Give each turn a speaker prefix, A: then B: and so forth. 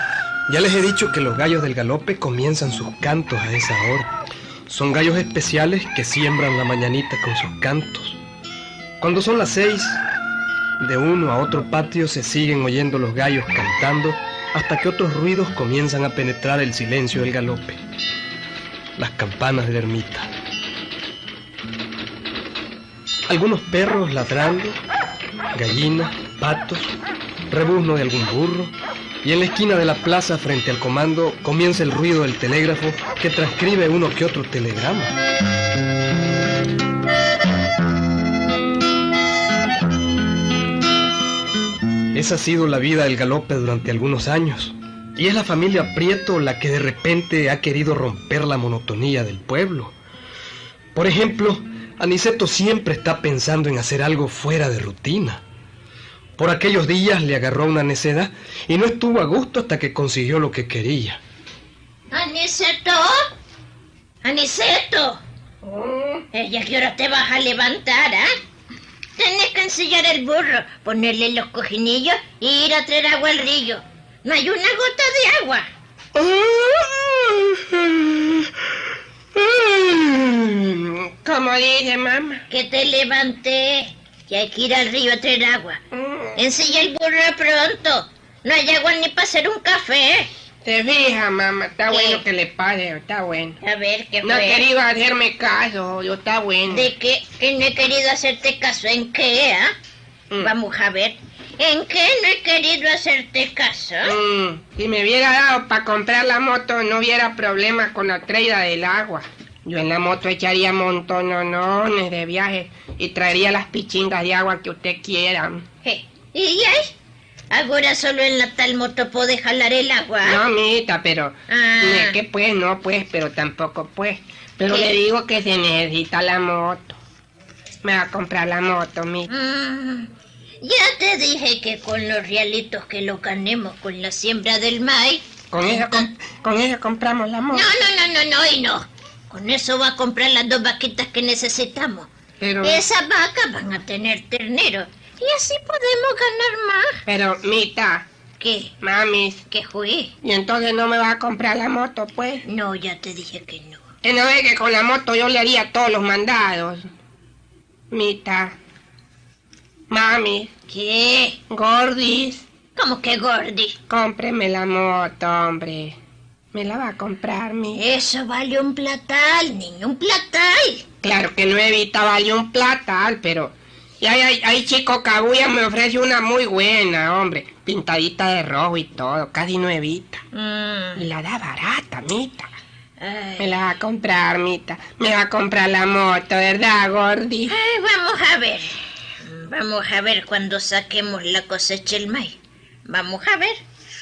A: Ya les he dicho que los gallos del galope comienzan sus cantos a esa hora. Son gallos especiales que siembran la mañanita con sus cantos. Cuando son las seis, de uno a otro patio se siguen oyendo los gallos cantando hasta que otros ruidos comienzan a penetrar el silencio del galope. Las campanas de la ermita. Algunos perros ladrando, gallinas, patos, rebuzno de algún burro, y en la esquina de la plaza frente al comando comienza el ruido del telégrafo que transcribe uno que otro telegrama. Esa ha sido la vida del galope durante algunos años. Y es la familia Prieto la que de repente ha querido romper la monotonía del pueblo. Por ejemplo, Aniceto siempre está pensando en hacer algo fuera de rutina. Por aquellos días le agarró una necedad y no estuvo a gusto hasta que consiguió lo que quería.
B: Aniceto, Aniceto, ¿ella qué hora te vas a levantar, ah? Tienes que ensillar el burro, ponerle los cojinillos y ir a traer agua al río. No hay una gota de agua.
C: Como dice mamá.
B: Que te levanté, que hay que ir al río a traer agua. Ensilla el burro pronto. No hay agua ni para hacer un café.
C: Te fijas, mamá, está
B: ¿Qué?
C: bueno que le pase, está bueno.
B: A ver, ¿qué
C: No ha
B: fue?
C: querido hacerme caso, yo está bueno.
B: ¿De qué? Que no he querido hacerte caso. ¿En qué, ah?
C: Mm.
B: Vamos a ver. ¿En qué no he querido hacerte caso?
C: Mm, si me hubiera dado para comprar la moto, no hubiera problemas con la traída del agua. Yo en la moto echaría montonones de viajes y traería las pichingas de agua que usted quiera.
B: ¿Y ay? Ahora solo en la tal moto puede jalar el agua.
C: No, mita, pero...
B: Ah.
C: Es que pues, no pues, pero tampoco pues. Pero
B: ¿Qué?
C: le digo que se necesita la moto. Me va a comprar la moto, mita.
B: Mm, ya te dije que con los realitos que lo ganemos con la siembra del maíz.
C: Con eso, com- con eso compramos la
B: No,
C: moto.
B: no, no, no, no, y no. Con eso va a comprar las dos vaquitas que necesitamos.
C: Pero,
B: Esas vacas van a tener ternero. Y así podemos ganar más.
C: pero, mita,
B: ¿Qué?
C: mami,
B: ¿Qué fue?
C: y entonces no me va a comprar la moto, pues.
B: No, ya te dije que no.
C: Que no ve que con la moto yo le haría todos los mandados. Mita. Mami.
B: ¿Qué?
C: Gordis.
B: ¿Cómo que gordi?
C: Cómpreme la moto, hombre. Me la va a comprar, mi.
B: Eso vale un platal, niño, un platal.
C: Claro que nuevita vale un platal, pero... Y ahí, ahí, ahí chico Kaguya me ofrece una muy buena, hombre. Pintadita de rojo y todo, casi nuevita.
B: Mm,
C: Y la da barata, mita.
B: ay.
C: Me la va a comprar, mita. Me va a comprar la moto, ¿verdad, Gordi?
B: Ay, vamos a ver. Vamos a ver cuando saquemos la cosecha el maíz. Vamos a ver.